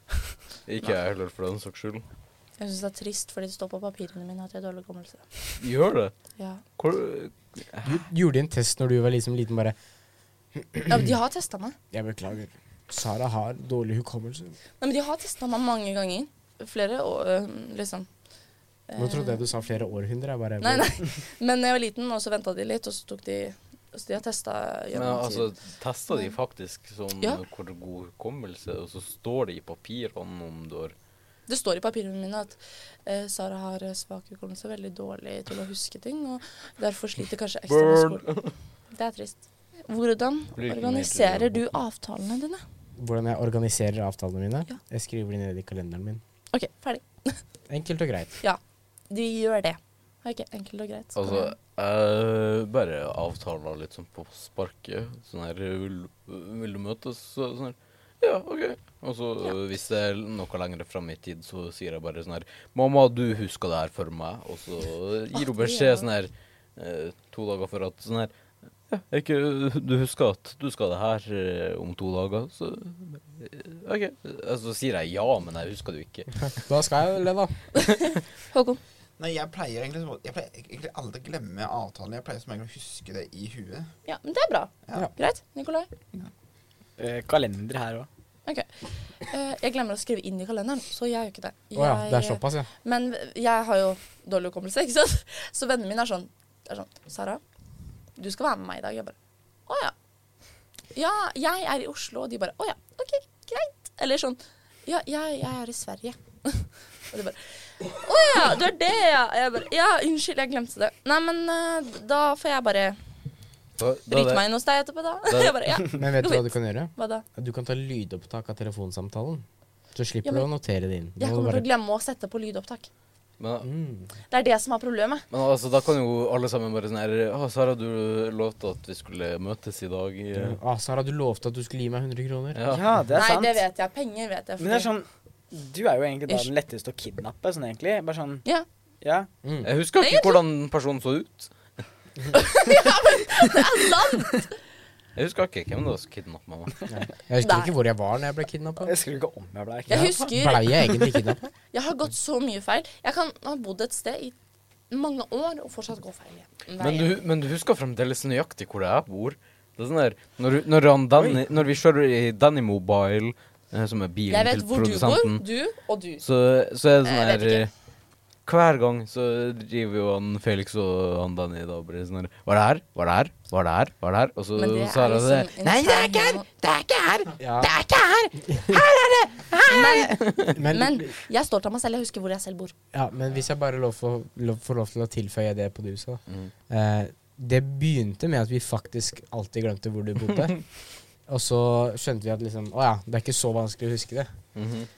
Ikke jeg heller, for den saks skyld. Jeg syns det er trist, fordi det står på papirene mine at jeg har dårlig hukommelse. Gjør det. Ja. Hvor, Du gjorde en test når du var liksom liten, bare ja, men De har testa meg. Jeg beklager. Sara har dårlig hukommelse. Nei, men De har testa meg mange ganger. Flere år, øh, liksom. Nå trodde jeg du sa flere århundrer. Jeg bare Eh. Nei, nei. Men da jeg var liten, og så venta de litt, og så tok de Så de har testa men altså, testa de Mm. faktisk sånn Ja. hvor god hukommelse, og så står det i papirene om du har Det står i papirene mine at eh, Sara har eh, svak hukommelse, veldig dårlig til å huske ting, og derfor sliter kanskje ekstra med skolen. Det er trist. Hvordan Blir ikke organiserer mer du til å- avtalene dine? Hvordan jeg organiserer avtalene mine? Ja. Jeg skriver de ned i kalenderen min. OK, ferdig. Enkelt og greit. De gjør det. OK, enkelt og greit. Så Altså, kan jeg bare avtaler litt sånn på sparket. Sånn her Vil, vil du møtes? Så, sånn her Ja, OK. Og så øh, hvis det er noe lenger fram i tid, så sier jeg bare sånn her Mamma, du husker det her for meg. Og så gir det hun beskjed gjør sånn her eh, to dager før at sånn her ja, er ikke, du husker at du skal det her eh, om to dager, så eh, OK. Altså, så sier jeg ja, men jeg husker det jo ikke. Da skal jeg le, da. jeg- Håkon. Nei, jeg pleier egentlig, så- jeg pleier egentlig aldri å glemme avtalen. Jeg pleier som regel å huske det i huet. Ja, men det er bra. Ja. Greit. Nikolai. Eh, kalender her òg. OK. Eh, jeg glemmer å skrive inn i kalenderen, så jeg gjør ikke det. Å ja, det er Jeg- såpass, ja. Men jeg har jo dårlig hukommelse, ikke sant? Så vennene mine er sånn, er sånn Sara, du skal være med meg i dag. Jeg bare Å ja. Ja, jeg er i Oslo. Og de bare Å ja, OK, greit. Eller sånn Ja, jeg, jeg er i Sverige. og de bare Å ja, du er det, ja. Jeg bare Ja, unnskyld, jeg glemte det. Nei, men eh, da får jeg bare Da, da, bryte det, meg inn hos deg etterpå, da. Da- jeg bare Ja, Men vet du hva du kan gjøre? hva da? Du kan ta lydopptak av telefonsamtalen. Så slipper Ja, men- du å notere det inn. Jeg Nå kommer til å bare- glemme å sette på lydopptak. men, Mm. Det er det som er problemet. Men altså, da kan jo alle sammen bare sånn her Å, Sara, du lovte at vi skulle møtes i dag. i, eh, Ah, Sara, du lovte at du skulle gi meg 100 kroner. Ja. Ja, det er Nei, sant. det vet jeg. Penger vet jeg. Men det er fordi- sånn Du er jo egentlig da Ish. den letteste å kidnappe, sånn egentlig. Bare sånn Ja. Ja. Mm. Jeg husker ikke hvordan personen så ut. Jeg husker ikke hvem det var som kidnappet meg. Jeg husker Nei. ikke hvor jeg var når jeg ble kidnappa. Jeg husker ikke om jeg ble Jeg kidnappet. husker Blei jeg egentlig kidnappa? Jeg har gått så mye feil. Jeg kan ha bodd et sted i mange år og fortsatt gå feil. igjen. Men Nei. du, men du husker fremdeles nøyaktig hvor jeg bor. Det er sånn der, når, du- når, han Danny, når vi kjører i Danny Mobile, eh, som er bilen jeg vet til hvor du bor. produsenten, Du og du. så, så er det sånn Jeg vet her eh, Hver gang så driver jo han Felix og han Danny da bare sånn her Var det her? Var det her? Var det her? Var det her? Og så Men det er Sara det liksom en Nei, det er ikke her! Det er ikke her! Ja. er ikke her! Men, Men, men jeg står til meg selv. Jeg husker hvor jeg selv bor. ja, men hvis jeg bare lov for, lov, får lov til å tilføye det på du sa Mm. eh, Det begynte med at vi faktisk alltid glemte hvor du bodde. Og så skjønte vi at liksom, å ja, det er ikke så vanskelig å huske det. Mhm.